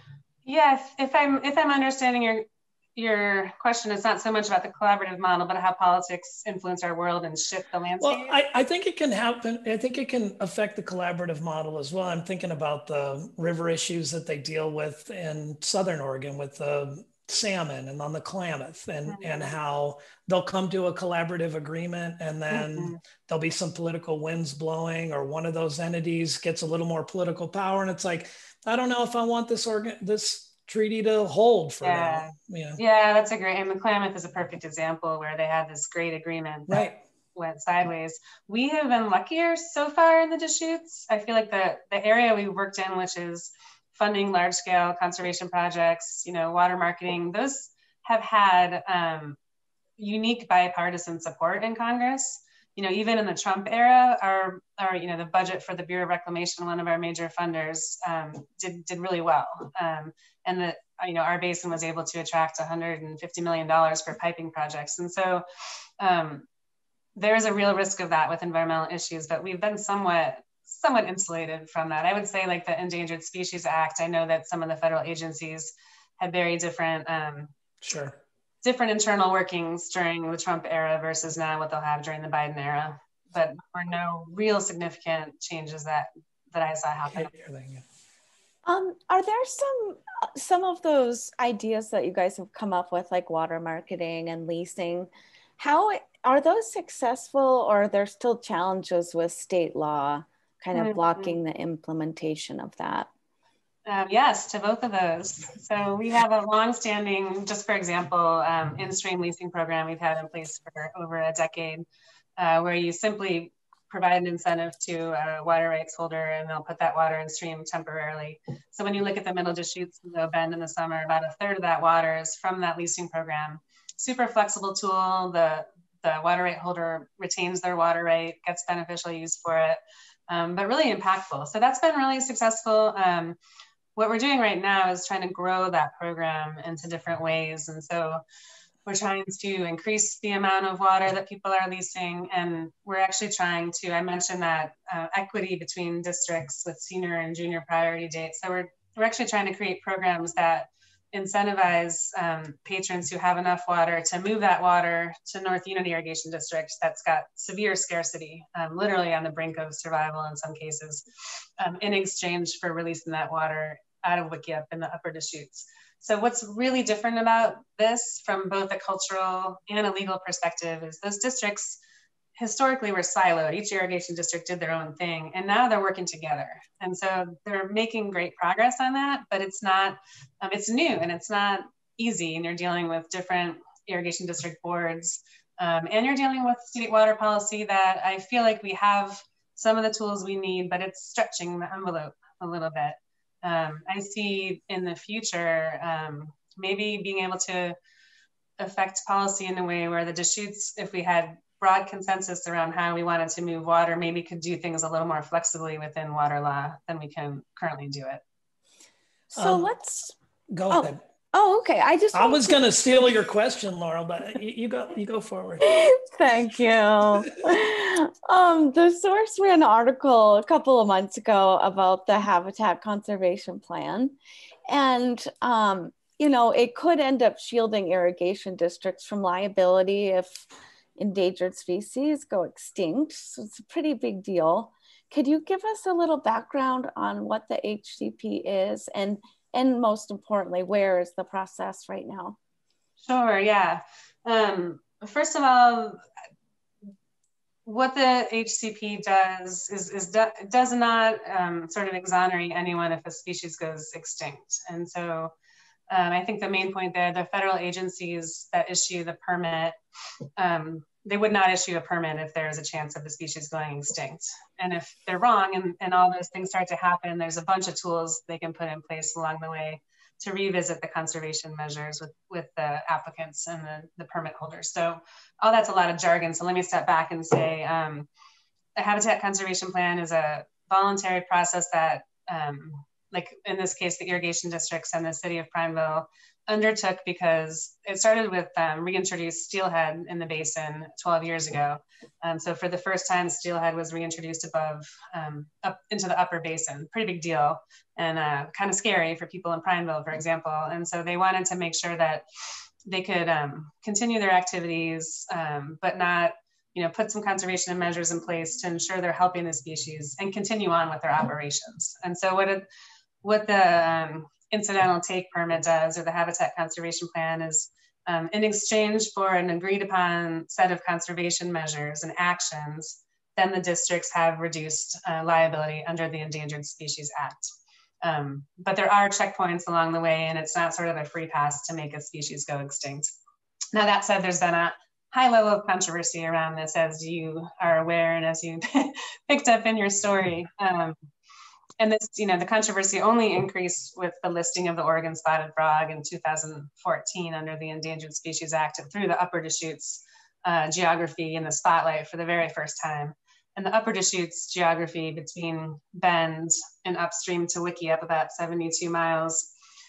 If, if I'm if I'm understanding your your question is not so much about the collaborative model, but how politics influence our world and shift the landscape? Well, I, I think it can happen. I think it can affect the collaborative model as well. I'm thinking about the river issues that they deal with in Southern Oregon with the salmon and on the Klamath and, mm-hmm. and how they'll come to a collaborative agreement and then mm-hmm. there'll be some political winds blowing or one of those entities gets a little more political power. And it's like, I don't know if I want this organ, this treaty to hold for yeah. now. Yeah. Yeah, that's a great and the Klamath is a perfect example where they had this great agreement right. went sideways. We have been luckier so far in the Deschutes. I feel like the the area we worked in, which is funding large scale conservation projects, you know, water marketing, those have had um, unique bipartisan support in Congress you know, even in the Trump era, our, our, you know, the budget for the Bureau of Reclamation, one of our major funders, um, did, did really well. Um, and the, you know, our basin was able to attract $150 million for piping projects. And so um, there is a real risk of that with environmental issues, but we've been somewhat somewhat insulated from that. I would say like the Endangered Species Act, I know that some of the federal agencies had very different um, sure different internal workings during the Trump era versus now what they'll have during the Biden era. But there were no real significant changes that that I saw happen. Um, are there some some of those ideas that you guys have come up with, like water marketing and leasing? How are those successful, or are there still challenges with state law, kind of mm-hmm. blocking the implementation of that? Um, yes, to both of those. So we have a long-standing, just for example, um, in-stream leasing program we've had in place for over a decade, uh, where you simply provide an incentive to a water rights holder and they'll put that water in stream temporarily. So when you look at the middle Deschutes the Bend in the summer, about a third of that water is from that leasing program. Super flexible tool. The, the water right holder retains their water right, gets beneficial use for it, um, but really impactful. So that's been really successful. Um, what we're doing right now is trying to grow that program into different ways. And so we're trying to increase the amount of water that people are leasing. And we're actually trying to, I mentioned that uh, equity between districts with senior and junior priority dates. So we're, we're actually trying to create programs that incentivize um, patrons who have enough water to move that water to North Unit Irrigation District that's got severe scarcity, um, literally on the brink of survival in some cases, um, in exchange for releasing that water out of Wickiup in the upper Deschutes. So what's really different about this from both a cultural and a legal perspective is those districts historically were siloed. Each irrigation district did their own thing, and now they're working together. And so they're making great progress on that, but it's not, um, it's new and it's not easy. And you're dealing with different irrigation district boards, um, and you're dealing with state water policy that I feel like we have some of the tools we need, but it's stretching the envelope a little bit um, I see in the future um, maybe being able to affect policy in a way where the Deschutes, if we had broad consensus around how we wanted to move water, maybe could do things a little more flexibly within water law than we can currently do it. So um, let's go oh, ahead. Oh, okay. I just I was going to steal your question, Laurel, but you, you go you go forward. Thank you. um, the source ran an article a couple of months ago about the habitat conservation plan, And, um, you know, it could end up shielding irrigation districts from liability if endangered species go extinct. So it's a pretty big deal. Could you give us a little background on what the HCP is and, and most importantly, where is the process right now? Sure, yeah. Um, first of all, what the HCP does is, is do, does not um, sort of exonerate anyone if a species goes extinct. And so um, I think the main point there, the federal agencies that issue the permit, um, they would not issue a permit if there is a chance of the species going extinct. And if they're wrong and, and all those things start to happen, there's a bunch of tools they can put in place along the way to revisit the conservation measures with, with the applicants and the, the permit holders. So all that's a lot of jargon. So let me step back and say um, a habitat conservation plan is a voluntary process that um, like in this case, the irrigation districts and the city of Prineville undertook because it started with um, reintroduced steelhead in the basin 12 years ago. Um, so for the first time, steelhead was reintroduced above, um, up into the upper basin, pretty big deal and uh, kind of scary for people in Prineville, for example. And so they wanted to make sure that they could um, continue their activities, um, but not you know, put some conservation measures in place to ensure they're helping the species and continue on with their operations. And so what it, what the um, incidental take permit does or the habitat conservation plan is um, in exchange for an agreed upon set of conservation measures and actions, then the districts have reduced uh, liability under the Endangered Species Act. Um, but there are checkpoints along the way and it's not sort of a free pass to make a species go extinct. Now that said, there's been a high level of controversy around this as you are aware and as you picked up in your story. Um, and this, you know, the controversy only increased with the listing of the Oregon spotted frog in 2014 under the Endangered Species Act and through the Upper Deschutes uh, geography in the spotlight for the very first time. And the Upper Deschutes geography between Bend and upstream to Wickiup about 72 miles,